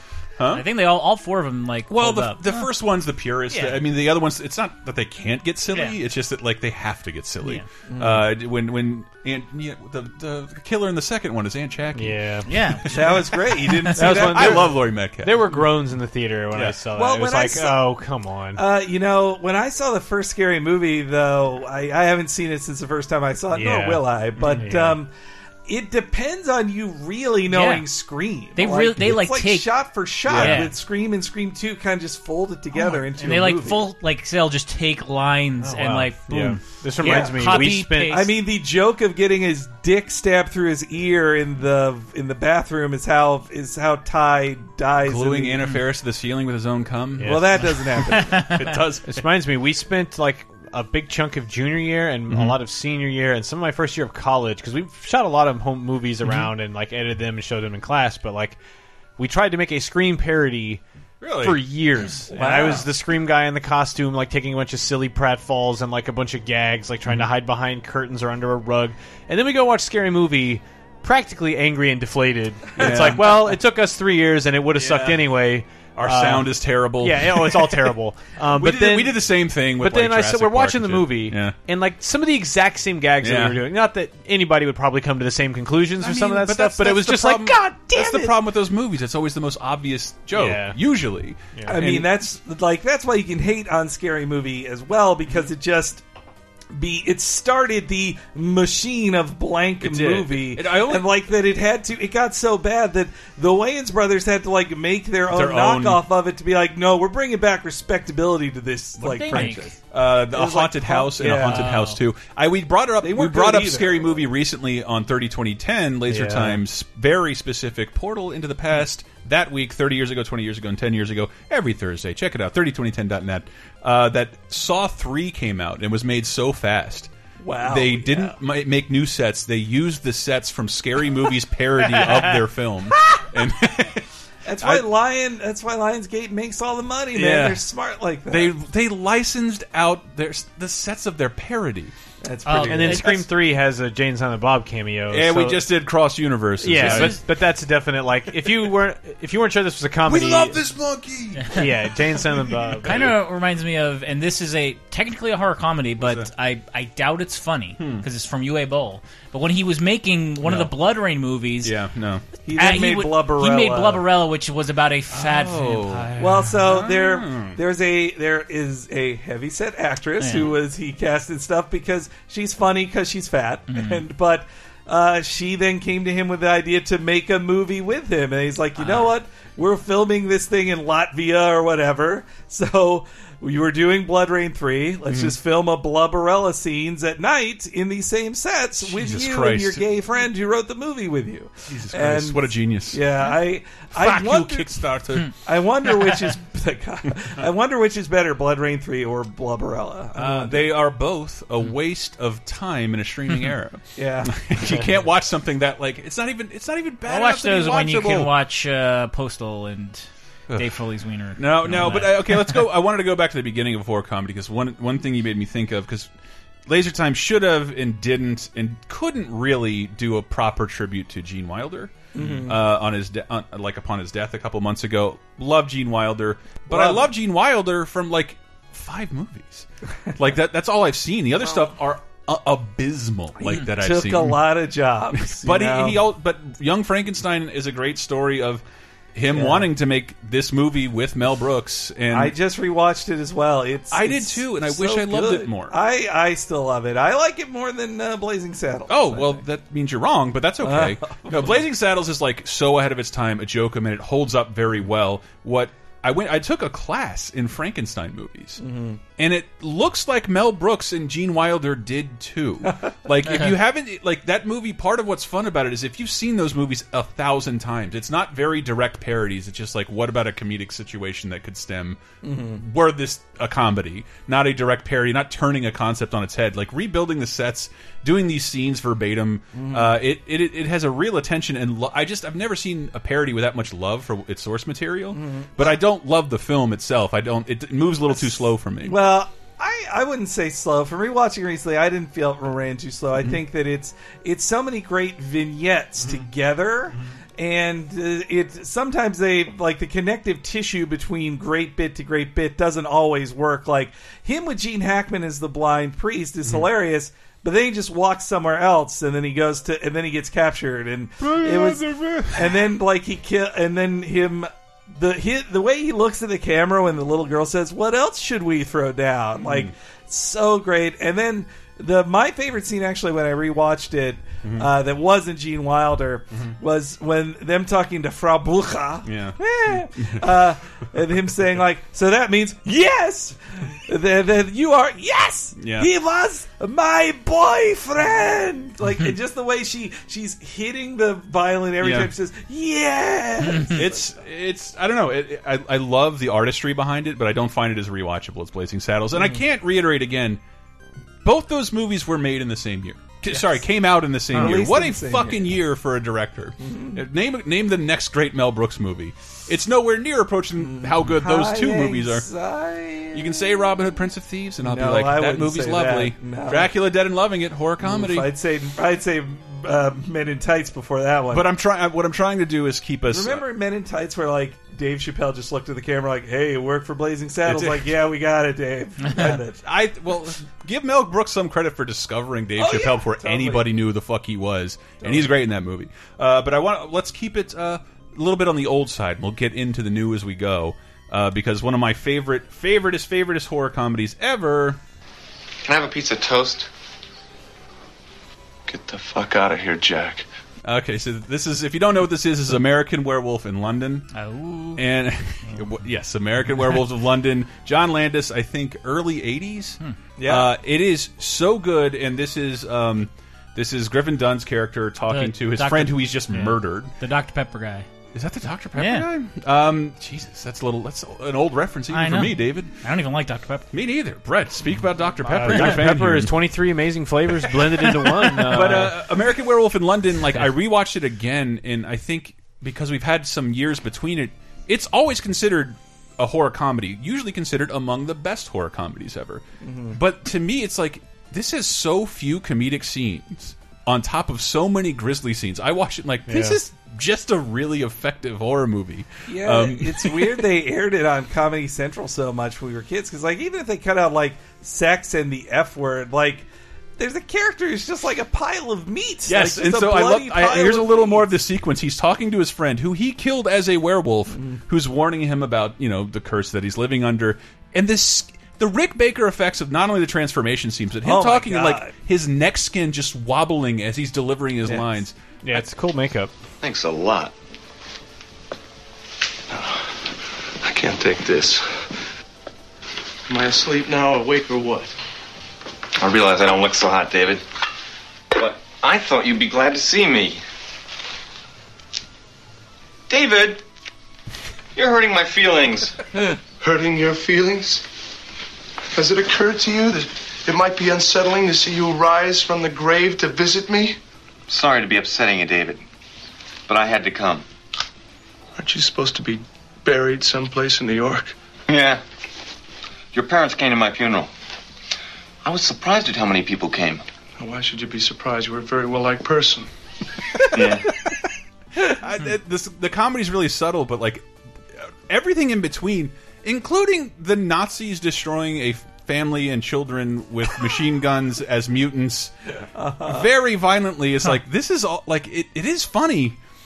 Huh? I think they all all four of them like Well, hold the, up. the first one's the purest. Yeah. I mean, the other ones. It's not that they can't get silly. Yeah. It's just that like they have to get silly. Yeah. Uh, when when Aunt, yeah, the, the killer in the second one is Aunt Jackie. Yeah. yeah. That was great. You didn't see That that? was one- I love Laurie Metcalf. There were groans in the theater when Yeah. I saw that. Well, it was when I like, saw- oh, come on. Uh, you know, when I saw the first scary movie, though, I, I haven't seen it since the first time I saw it, Yeah. nor will I. But Yeah. um, it depends on you really knowing Yeah. Scream. They really- they, it's like, take- shot for shot Yeah. with Scream and Scream Two, kind of just folded together oh, into. and they a like movie. full like they'll just take lines Oh, and wow. like boom. Yeah. This reminds Yeah. me. Copy, we spent. paste. I mean, the joke of getting his dick stabbed through his ear in the in the bathroom is how is how Ty dies. in gluing the- Anna Faris to the ceiling with his own cum. Yeah. Well, that doesn't happen. it does. This reminds me, we spent like a big chunk of junior year and Mm-hmm. a lot of senior year and some of my first year of college because we shot a lot of home movies Mm-hmm. around and like edited them and showed them in class. But like, we tried to make a Scream parody Really? for years. And I was the Scream guy in the costume, like taking a bunch of silly pratfalls and like a bunch of gags, like Mm-hmm. trying to hide behind curtains or under a rug. And then we go watch Scary Movie. Practically angry and deflated. And It's like, well, it took us three years and it would have sucked anyway. Our Uh, sound is terrible. Yeah, oh, it's all terrible. Um, we but did, then we did the same thing. With but then like, I said Jurassic we're watching the movie, Yeah. and like some of the exact same gags that we were doing. Not that anybody would probably come to the same conclusions or I some mean, of that but stuff, that's- but it was just problem- like, God damn That's it! the problem with those movies. It's always the most obvious joke. Yeah. Usually. I mean, And- that's like that's why you can hate on Scary Movie as well because it just be it started the machine of blank It movie, It- I only- and like that it had to. It got so bad that the Wayans brothers had to like make their own Their own- knockoff of it to be like, no, we're bringing back respectability to this What like did make? franchise. Uh, the, a was like haunted punk- house and a yeah. haunted house too. I we brought it up. They We brought up either. scary movie recently on 30 2010 Laser Yeah. Times very specific portal into the past that week 30 years ago 20 years ago and 10 years ago every Thursday check it out 302010.net uh, that Saw 3 came out and was made so fast Wow, they didn't ma- make new sets they used the sets from Scary Movie's parody of their film and That's why I- Lion. That's why Lionsgate makes all the money, man. Yeah. They're smart like that. they they licensed out their the sets of their parody that's Oh, pretty. And then Scream that's- Three has a Jay and Silent Bob cameo. and we just did cross universes yeah, but, but that's a definite like if you weren't if you weren't sure this was a comedy, We love this monkey yeah, Jay and Silent Bob. Kind of reminds me of, and this is a technically a horror comedy, but I, I doubt it's funny because it's from Uwe Boll. But when he was making one No. of the BloodRayne movies, yeah no he uh, then he made would- Blubberella. He made Blubberella, which was about a fat Oh. vampire. Well, so Ah. there, there's a there is a heavyset actress Yeah. who was he cast and stuff because she's funny because she's fat, Mm-hmm. and but uh, she then came to him with the idea to make a movie with him, and he's like, you Ah. know what, we're filming this thing in Latvia or whatever, so. We were doing BloodRayne 3. Let's Mm-hmm. just film a Blubberella scenes at night in these same sets with Jesus you and your gay friend who wrote the movie with you. Jesus Christ, what a genius! Yeah, I I Fuck you, Kickstarter. I wonder which is I wonder which is better, BloodRayne three or Blubberella. Uh, they are both a waste of time in a streaming era. yeah, you can't watch something that like it's not even it's not even bad. I enough watch those when you can watch uh, Postal and Dave Foley's Wiener. No, no, all but that. uh, okay, let's go. I wanted to go back to the beginning of horror comedy because one one thing you made me think of because Laser Time should have and didn't and couldn't really do a proper tribute to Gene Wilder. Mm-hmm. Uh, on his de on, like upon his death a couple months ago, love Gene Wilder, but I Love- love Gene Wilder from like five movies, like that. That's all I've seen. The other stuff are uh, abysmal, like that I've took seen. a lot of jobs, But he, he, but Young Frankenstein is a great story of him Yeah. wanting to make this movie with Mel Brooks, and I just rewatched it as well. It's I did too, and I so wish I loved good. it more. I I still love it. I like it more than uh, Blazing Saddles. oh I well, think. that means you're wrong, but that's okay. no, Blazing Saddles is like so ahead of its time, a joke, I and it holds up very well. What I went, I took a class in Frankenstein movies, Mm-hmm. And it looks like Mel Brooks and Gene Wilder did too. like if you haven't, like that movie, part of what's fun about it is if you've seen those movies a thousand times, it's not very direct parodies. It's just like, what about a comedic situation that could stem? Mm-hmm. Were this a comedy, not a direct parody, not turning a concept on its head, like rebuilding the sets, doing these scenes verbatim. Mm-hmm. Uh, it, it it has a real attention, and lo I just I've never seen a parody with that much love for its source material. Mm-hmm. But I don't love the film itself. I don't. It, it moves a little too slow for me. Well, I, I wouldn't say slow. From rewatching recently, I didn't feel it ran too slow. Mm-hmm. I think that it's it's so many great vignettes together. And uh, it sometimes they like the connective tissue between great bit to great bit doesn't always work. Like him with Gene Hackman as the blind priest Mm-hmm. is hilarious, but then he just walks somewhere else, and then he goes to, and then he gets captured, and it was, and then like he kill, and then him the hit the way he looks at the camera when the little girl says, "What else should we throw down?" Like hmm. so great. And then the my favorite scene actually when I rewatched it uh, that wasn't Gene Wilder was when them talking to Frau Bucha. Yeah. Eh, uh, and him saying like, "So that means yes, that, that you are yes, Yeah. he was my boyfriend." Like and just the way she she's hitting the violin every Yeah. time she says yes. it's it's I don't know. It, I I love the artistry behind it, but I don't find it as rewatchable as Blazing Saddles. And I can't reiterate again. Both those movies were made in the same year. K- Sorry, came out in the same year. What a fucking year. for a director. Uh, Name name the next great Mel Brooks movie. It's nowhere near approaching how good those two High movies are. You can say Robin Hood, Prince of Thieves, and I'll No, be like, that movie's lovely. that. No. Dracula, Dead and Loving It, horror comedy. I'd say I'd say uh, Men in Tights before that one. But I'm trying. What I'm trying to do is keep us. remember Men in Tights where like Dave Chappelle just looked at the camera like, "Hey, work for Blazing Saddles." Like, yeah, we got it, Dave. Got it. I well give Mel Brooks some credit for discovering Dave Oh, Chappelle yeah, before totally. anybody knew who the fuck he was, and he's great in that movie. Uh, but I want let's keep it uh, a little bit on the old side. We'll get into the new as we go uh, because one of my favorite favoriteest favoriteest horror comedies ever. Can I have a piece of toast? Get the fuck out of here, Jack. Okay, so this is if you don't know what this is, this is American Werewolf in London. Oh. And yes, American Werewolves of London. John Landis, I think early '80s. Yeah. uh, it is so good, and this is um, this is Griffin Dunne's character talking The to his Dr. friend who he's just Yeah. murdered. The Dr. Pepper guy. Is that the Dr Pepper Yeah. guy? Um, Jesus, that's a little that's an old reference even I for know. me, David. I don't even like Dr. Pepper. Me neither. Brett, speak about Dr Pepper. Uh, You're a Dr. fan Pepper here. is 23 amazing flavors blended into one. Uh, but uh, American Werewolf in London, like I rewatched it again, and I think because we've had some years between it, it's always considered a horror comedy. Usually considered among the best horror comedies ever. But to me, it's like this has so few comedic scenes on top of so many grisly scenes. I watch it like this Yeah. is just a really effective horror movie. Yeah, Um, it's weird they aired it on Comedy Central so much when we were kids because, like, even if they cut out like sex and the F word, like, there's a character who's just like a pile of meat. Yes, like, and so I love. I, here's a little meat. more of the sequence. He's talking to his friend who he killed as a werewolf, Mm-hmm. who's warning him about you know the curse that he's living under, and this. The Rick Baker effects of not only the transformation scenes, but him Oh talking and like his neck skin just wobbling as he's delivering his Yes. lines. yeah, it's cool makeup. Thanks a lot. I can't take this. Am I asleep now, awake, or what? I realize I don't look so hot, David. But I thought you'd be glad to see me. David! You're hurting my feelings. Hurting your feelings? Has it occurred to you that it might be unsettling to see you rise from the grave to visit me? Sorry to be upsetting you, David. But I had to come. Aren't you supposed to be buried someplace in New York? Yeah. Your parents came to my funeral. I was surprised at how many people came. Now, Why should you be surprised? You were a very well liked person. Yeah. I, it- this, the comedy's really subtle, but like everything in between, including the Nazis destroying a family and children with machine guns as mutants very violently. It's like this is all like it, it is funny.